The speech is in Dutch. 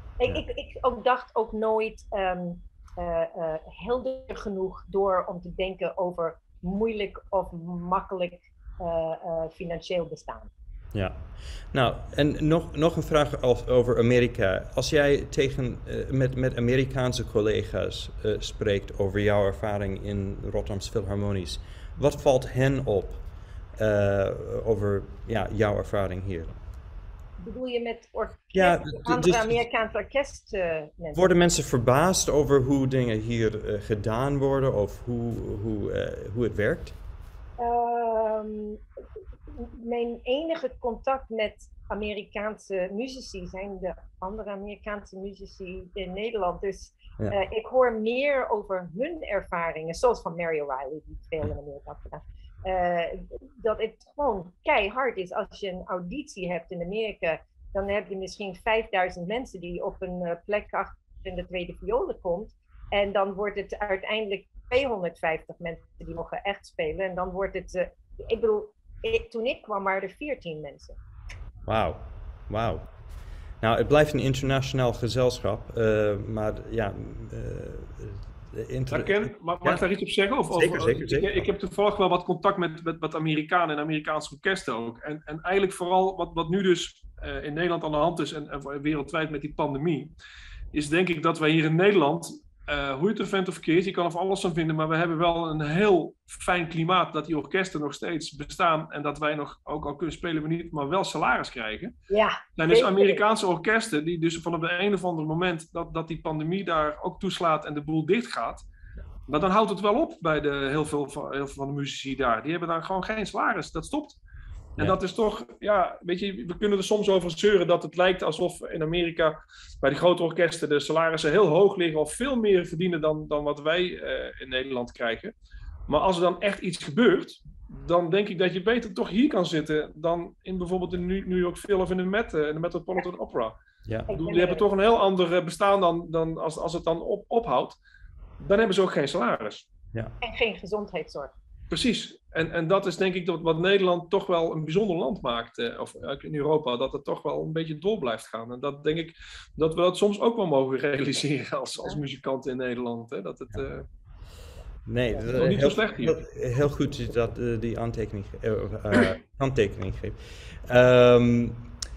Ik, ik, ik ook dacht ook nooit um, uh, uh, helder genoeg door om te denken over moeilijk of makkelijk uh, financieel bestaan. Ja, nou, en nog, nog een vraag over Amerika. Als jij tegen, uh, met, met Amerikaanse collega's uh, spreekt over jouw ervaring in Rotterdamse Philharmonisch, wat valt hen op uh, over ja, jouw ervaring hier? Bedoel je met orkest, ja, andere dus, Amerikaanse orkest? worden mensen verbaasd over hoe dingen hier gedaan worden of hoe, hoe, hoe het werkt? Um, mijn enige contact met Amerikaanse muzici zijn de andere Amerikaanse muzici in Nederland. Dus uh, ik hoor meer over hun ervaringen, zoals van Mary O'Reilly, die veel in Amerika heeft gedaan. Uh, dat het gewoon keihard is. Als je een auditie hebt in Amerika, dan heb je misschien 5000 mensen die op een uh, plek achter in de tweede violen komt. En dan wordt het uiteindelijk 250 mensen die mogen echt spelen. En dan wordt het, ik bedoel, toen ik kwam waren er 14 mensen. Wauw, wauw. Nou, het blijft een internationaal gezelschap, uh, maar ja... Uh, inter... Ken, mag, mag ik daar iets op zeggen? Of, zeker, zeker, zeker. Ik, ik, heb toevallig wel wat contact met, met, met Amerikanen en Amerikaanse orkesten ook. En, en eigenlijk vooral wat, wat nu dus uh, in Nederland aan de hand is en, en wereldwijd met die pandemie, is denk ik dat wij hier in Nederland uh, hoe je het er vindt of verkeerd, je kan er alles van vinden, maar we hebben wel een heel fijn klimaat dat die orkesten nog steeds bestaan en dat wij nog, ook al kunnen spelen we niet, maar wel salaris krijgen. Ja. En dus Amerikaanse orkesten die dus vanaf de een of ander moment dat, dat die pandemie daar ook toeslaat en de boel dicht gaat, maar dan houdt het wel op bij de, heel, veel van, heel veel van de muzici daar. Die hebben dan gewoon geen salaris, dat stopt. En dat is toch, ja, weet je, we kunnen er soms over zeuren dat het lijkt alsof in Amerika bij de grote orkesten de salarissen heel hoog liggen of veel meer verdienen dan, dan wat wij uh, in Nederland krijgen. Maar als er dan echt iets gebeurt, dan denk ik dat je beter toch hier kan zitten dan in bijvoorbeeld in New York Phil of in de Met, in de Metropolitan Opera. Ja. Die hebben toch een heel ander eh, bestaan dan, dan als, als het dan op, ophoudt. Dan hebben ze ook geen salaris. Ja. En geen gezondheidszorg. Precies. En, en dat is denk ik dat wat Nederland toch wel een bijzonder land maakt, eh, of in Europa, dat het toch wel een beetje door blijft gaan. En dat denk ik dat we dat soms ook wel mogen realiseren als, als muzikanten in Nederland. Hè? Dat het, uh, nee, dat is niet heel, zo slecht hier. Heel, heel goed dat uh, die aantekening, handtekening geeft. Um,